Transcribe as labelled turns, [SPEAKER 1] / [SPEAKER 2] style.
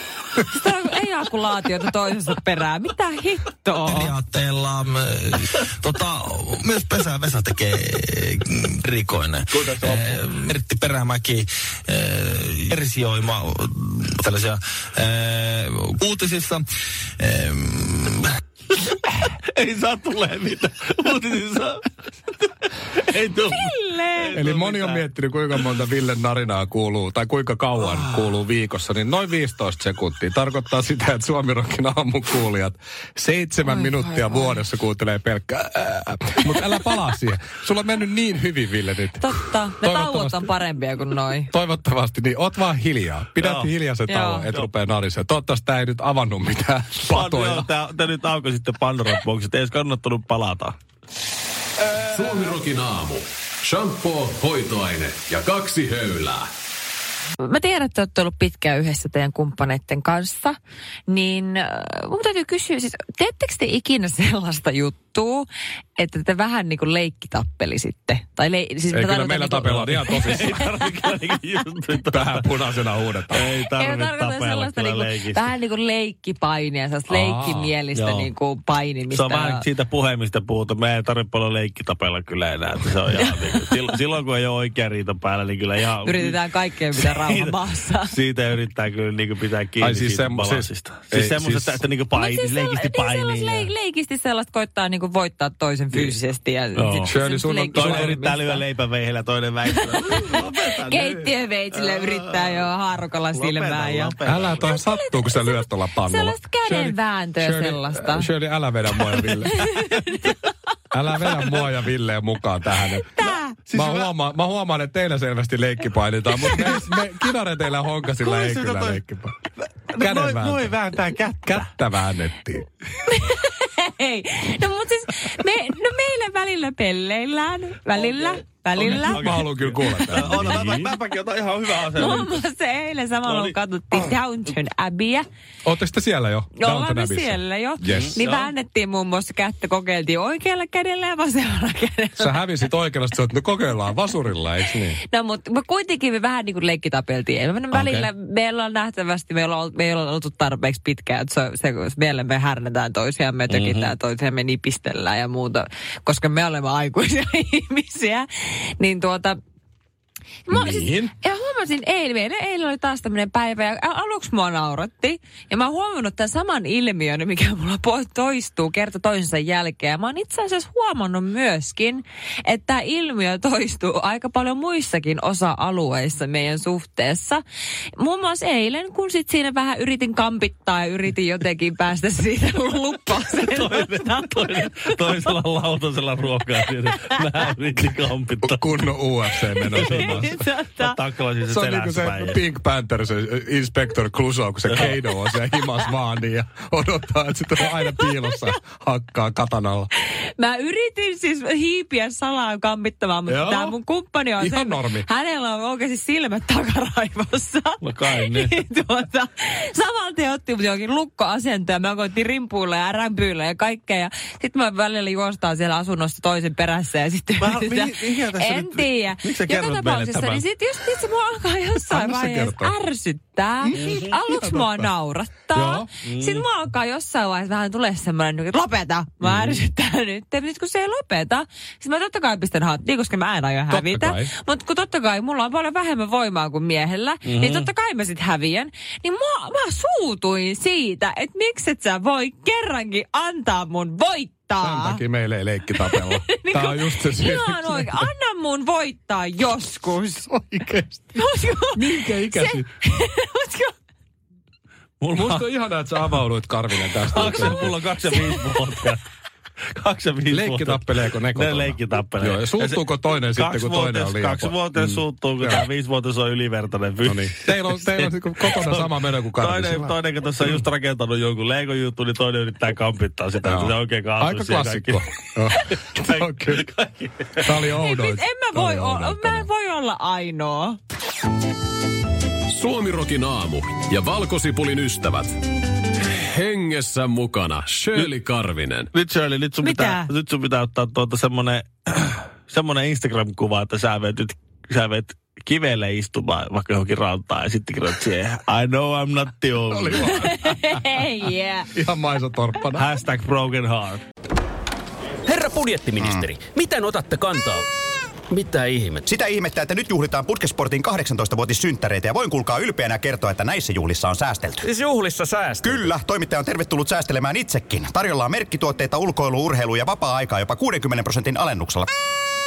[SPEAKER 1] Sitä on ejakulaatiota toisessa perään. Mitä hittoa?
[SPEAKER 2] periaatteella mm, tota, myös Pesä Vesa tekee mm, rikoinen. Eh, Mirtti Perämäki eh, versioima mm, tällaisia eh, uutisissa. Eh,
[SPEAKER 3] Ei saa tulee mitään. Uutisissa. Ei tule.
[SPEAKER 1] Ville!
[SPEAKER 4] Eli moni on miettinyt, kuinka monta Villen narinaa kuuluu, tai kuinka kauan
[SPEAKER 3] Ah.
[SPEAKER 4] kuuluu viikossa, niin noin 15 sekuntia. Tarkoittaa sitä, että Suomirokin aamukuulijat seitsemän
[SPEAKER 1] Oi,
[SPEAKER 4] minuuttia
[SPEAKER 1] oi, oi.
[SPEAKER 4] vuodessa kuuntelee pelkkää. Mutta älä palaa siihen. Sulla on mennyt niin hyvin, Ville, nyt.
[SPEAKER 1] Totta. Ne tauot on parempia kuin noi.
[SPEAKER 4] Toivottavasti, niin oot vaan hiljaa. Pidät
[SPEAKER 3] Joo.
[SPEAKER 4] hiljaisen
[SPEAKER 1] Joo.
[SPEAKER 4] tauon, et
[SPEAKER 3] Joo.
[SPEAKER 4] rupee narisee. Toivottavasti tää ei nyt avannut mitään patoja.
[SPEAKER 3] Te nyt aukoisitte Pandoran boksit. Ei olisi kannattanut palata.
[SPEAKER 5] Suomirokin aamu. Shampoo, hoitoaine ja kaksi höylää.
[SPEAKER 1] Mä tiedän, että te olette ollut pitkään yhdessä teidän kumppaneiden kanssa, niin äh, mun täytyy kysyä, siis teettekö te ikinä sellaista juttua, että te vähän niin kuin leikkitappelisitte? Tai le- siis mä
[SPEAKER 4] Ei, kyllä
[SPEAKER 1] tarkoitan
[SPEAKER 4] meillä
[SPEAKER 1] niinku-
[SPEAKER 4] tapellaan ihan tosissaan.
[SPEAKER 3] niinku Tähän
[SPEAKER 4] Punaisena uudet.
[SPEAKER 3] ei
[SPEAKER 1] Ei mä
[SPEAKER 3] tarvitse
[SPEAKER 1] tarkoitan
[SPEAKER 3] tapella
[SPEAKER 1] sellaista
[SPEAKER 3] kyllä
[SPEAKER 1] niinku,
[SPEAKER 3] leikistä.
[SPEAKER 1] vähän niin kuin leikkipainia, sellaista
[SPEAKER 4] Aa,
[SPEAKER 1] leikkimielistä
[SPEAKER 3] joo.
[SPEAKER 1] niin kuin painimista.
[SPEAKER 3] Se on
[SPEAKER 1] ja-
[SPEAKER 3] vähän siitä puhemista puhuttu. Me ei tarvitse paljon leikkitapella kyllä enää. että Se on ihan niin silloin kun ei ole oikea riita päällä, niin kyllä ihan...
[SPEAKER 1] Yritetään kaikkeen pitää rauha
[SPEAKER 3] Siitä-
[SPEAKER 1] maassa. siis
[SPEAKER 3] Siitä yrittää kyllä niinku pitää kiinni
[SPEAKER 4] Ai
[SPEAKER 3] Ai
[SPEAKER 4] siis
[SPEAKER 3] siis siitä
[SPEAKER 4] semmo-
[SPEAKER 3] balansista.
[SPEAKER 4] siis-
[SPEAKER 3] Siis, siis
[SPEAKER 4] ei,
[SPEAKER 3] semmoista,
[SPEAKER 4] siis-
[SPEAKER 3] että, että niinku
[SPEAKER 1] Mut
[SPEAKER 3] paini, leikisti
[SPEAKER 1] sella- niin
[SPEAKER 3] paini.
[SPEAKER 1] sellaista
[SPEAKER 3] ja-
[SPEAKER 1] leik- leikisti sellaista koittaa niinku voittaa toisen fyysisesti. Ja
[SPEAKER 5] Joo.
[SPEAKER 1] sit
[SPEAKER 4] Shirley,
[SPEAKER 1] sen
[SPEAKER 4] sun on-
[SPEAKER 1] leikki-
[SPEAKER 4] Toinen
[SPEAKER 3] Toinen yrittää lyödä leipäveihellä, toinen väittää. Lopeta
[SPEAKER 1] Keittiöveitsillä yrittää jo haarukalla silmään. Ja...
[SPEAKER 4] Älä toi sattuu, kun sä lyöt tuolla pannulla.
[SPEAKER 1] Sellaista kädenvääntöä sellaista.
[SPEAKER 4] äh, Shirley, älä vedä mua ja Ville. älä vedä mua ja Villeen mukaan tähän. Tää. Siis mä, huomaan, mä huomaan, että teillä selvästi leikki painetaan, mutta me, me kinareteillä honkasilla ei
[SPEAKER 3] Kuulisi,
[SPEAKER 4] kyllä
[SPEAKER 3] tota-
[SPEAKER 4] leikki paineta.
[SPEAKER 3] Noin,
[SPEAKER 4] Kädenvääntö.
[SPEAKER 3] noin vääntää kättä.
[SPEAKER 4] Kättä väännettiin.
[SPEAKER 1] Hei, no mut siis me, no meillä välillä pelleillään, välillä, välillä.
[SPEAKER 4] Mä haluan kyllä kuulla tämän.
[SPEAKER 3] Äh, Oota, mä, mäpäkin otan ihan hyvä
[SPEAKER 1] Muun
[SPEAKER 3] asenne.
[SPEAKER 1] muassa eilen samalla
[SPEAKER 3] No
[SPEAKER 1] kun
[SPEAKER 3] niin.
[SPEAKER 1] katsottiin Downton Abbeya.
[SPEAKER 4] Ootteko te siellä jo?
[SPEAKER 1] No
[SPEAKER 4] Ah. Downton
[SPEAKER 1] ollaan me
[SPEAKER 4] Abbeyssä?
[SPEAKER 1] siellä jo.
[SPEAKER 4] Yes.
[SPEAKER 1] Niin väännettiin muun muassa kättä, kokeiltiin oikealla kädellä ja vasemmalla kädellä.
[SPEAKER 4] Sä hävisit oikealla, sit sä oot, no kokeillaan vasurilla, eikö niin?
[SPEAKER 1] No mutta me kuitenkin me vähän niin kuin leikkitapeltiin. Ei, me Välillä meillä on nähtävästi, meillä on, meillä on oltu tarpeeksi pitkään, että se, se, meillä me härnätään toisiaan, me tökitään mm-hmm. toisiaan, me nipistellään ja muuta. Koska me olemme aikuisia ihmisiä, niin tuota... Mä, niin. Siis, ja huomasin eilen, eilen, eilen oli taas tämmöinen päivä ja al- aluksi mua nauratti. Ja mä oon huomannut tämän saman ilmiön, mikä mulla po- toistuu kerta toisensa jälkeen. Ja Mä oon itse asiassa huomannut myöskin, että tämä ilmiö toistuu aika paljon muissakin osa-alueissa meidän suhteessa. Muun muassa eilen, kun sit siinä vähän yritin kampittaa ja yritin jotenkin päästä siitä luppaaseen.
[SPEAKER 3] Toinen, toinen, toisella lautasella ruokaa. siellä. Mä yritin kampittaa.
[SPEAKER 4] Kunnon UFC menossa.
[SPEAKER 1] Tota,
[SPEAKER 3] Taklasin
[SPEAKER 4] Se
[SPEAKER 3] se
[SPEAKER 4] on niinku se
[SPEAKER 3] seläspäin.
[SPEAKER 4] Pink Panther, se Inspector Clouseau, kun se Kano on siellä himas vaan niin ja odottaa, että sitten on aina piilossa hakkaa katanalla.
[SPEAKER 1] Mä yritin siis hiipiä salaa kammittamaan, mutta
[SPEAKER 4] Joo.
[SPEAKER 1] tämä mun kumppani on
[SPEAKER 4] Ihan normi.
[SPEAKER 1] Hänellä on oikeasti silmät takaraivossa.
[SPEAKER 3] No kai niin.
[SPEAKER 1] Niin tuota, samalta te otti mut johonkin lukkoasentoon. Mä koitin rimpuilla ja rämpyillä ja kaikkea. Ja sitten mä välillä juostaan siellä asunnossa toisen perässä ja sitten...
[SPEAKER 3] Mä-
[SPEAKER 1] yritetään-
[SPEAKER 3] mi- mikä tässä
[SPEAKER 1] en
[SPEAKER 3] nyt-
[SPEAKER 1] tiedä.
[SPEAKER 3] miksi sä kerrot
[SPEAKER 1] Joka
[SPEAKER 3] meille
[SPEAKER 1] tapauksessa,
[SPEAKER 3] tämän?
[SPEAKER 1] niin sit just itse mua alkaa jossain
[SPEAKER 4] Anna se
[SPEAKER 1] vaiheessa
[SPEAKER 4] kertoa.
[SPEAKER 1] ärsyttää. Aluksi mua naurattaa.
[SPEAKER 4] Mm-hmm. Niin, Joo. Mm-hmm.
[SPEAKER 1] Sitten mua alkaa jossain vaiheessa vähän tulee semmoinen, että lopeta, mä
[SPEAKER 4] Mm-hmm.
[SPEAKER 1] mm. ärsyttää nyt. Mutta nyt kun se ei lopeta, sitten mä totta kai pistän hattiin, koska mä en aio hävitä.
[SPEAKER 4] kai.
[SPEAKER 1] Mutta kun totta kai mulla on paljon vähemmän voimaa kuin miehellä, mm-hmm. niin totta kai mä sit häviän. Niin mua, mä suutuin siitä, että mikset sä voi kerrankin antaa mun voittaa.
[SPEAKER 4] Tämän takia meillä ei leikki tapella. Tää on just se syy.
[SPEAKER 1] Niin Ihan oikein. Anna mun voittaa joskus.
[SPEAKER 4] Oikeesti.
[SPEAKER 1] Olisiko-
[SPEAKER 4] Minkä ikäsi?
[SPEAKER 1] olisiko-
[SPEAKER 4] Musta on ihanaa, että sä avauduit Karvinen tästä.
[SPEAKER 3] Kaksi ja mulla on kaksi ja viisi vuotta. Kaksi ja viisi
[SPEAKER 4] Leikki tappeleeko ne kotona?
[SPEAKER 3] Ne leikki tappelee.
[SPEAKER 4] Joo, ja suuttuuko toinen sitten, kun toinen on liian
[SPEAKER 3] Kaksi
[SPEAKER 4] pa-
[SPEAKER 3] vuotta mm. suuttuu, kun tämä viisi vuotta se on ylivertainen fyys.
[SPEAKER 4] No niin. Teillä on, teillä on niinku kotona sama meno kuin
[SPEAKER 3] Toinen,
[SPEAKER 4] Karvisilla.
[SPEAKER 3] toinen, kun tuossa on just rakentanut jonkun leikon juttu, niin toinen yrittää kampittaa sitä,
[SPEAKER 4] Joo.
[SPEAKER 3] että se oikein kaasuu
[SPEAKER 4] Aika
[SPEAKER 3] siihen
[SPEAKER 4] klassikko.
[SPEAKER 3] kaikki.
[SPEAKER 4] Joo. Tää on kyllä. Tää oli oudoin.
[SPEAKER 1] Mit- Niin, siis En mä
[SPEAKER 4] Tää oli
[SPEAKER 1] voi olla,
[SPEAKER 4] oudoin
[SPEAKER 1] mä en voi olla ainoa.
[SPEAKER 5] Suomirokin aamu ja valkosipulin ystävät. Hengessä mukana Shirley Karvinen.
[SPEAKER 3] Nyt Shirley, nyt sun,
[SPEAKER 1] Mitä?
[SPEAKER 3] pitää, nyt sun pitää ottaa tuota semmonen, semmonen Instagram-kuva, että sä veet nyt, sä veet kivelle istumaan vaikka johonkin rantaan ja sitten kirjoit siihen, I know I'm not the only. one."
[SPEAKER 1] Hei, yeah.
[SPEAKER 4] Ihan Maisa Torppana.
[SPEAKER 3] Hashtag broken heart.
[SPEAKER 6] Herra budjettiministeri, miten otatte kantaa? Mitä ihmettä?
[SPEAKER 7] Sitä ihmettä, että nyt juhlitaan Putkesportin 18-vuotissynttäreitä ja voin kuulkaa ylpeänä kertoa, että näissä juhlissa on säästelty.
[SPEAKER 6] Siis juhlissa säästö.
[SPEAKER 7] Kyllä, toimittaja on tervetullut säästelemään itsekin. Tarjolla on merkkituotteita, ulkoilu, urheilu ja vapaa-aikaa jopa 60 prosentin alennuksella.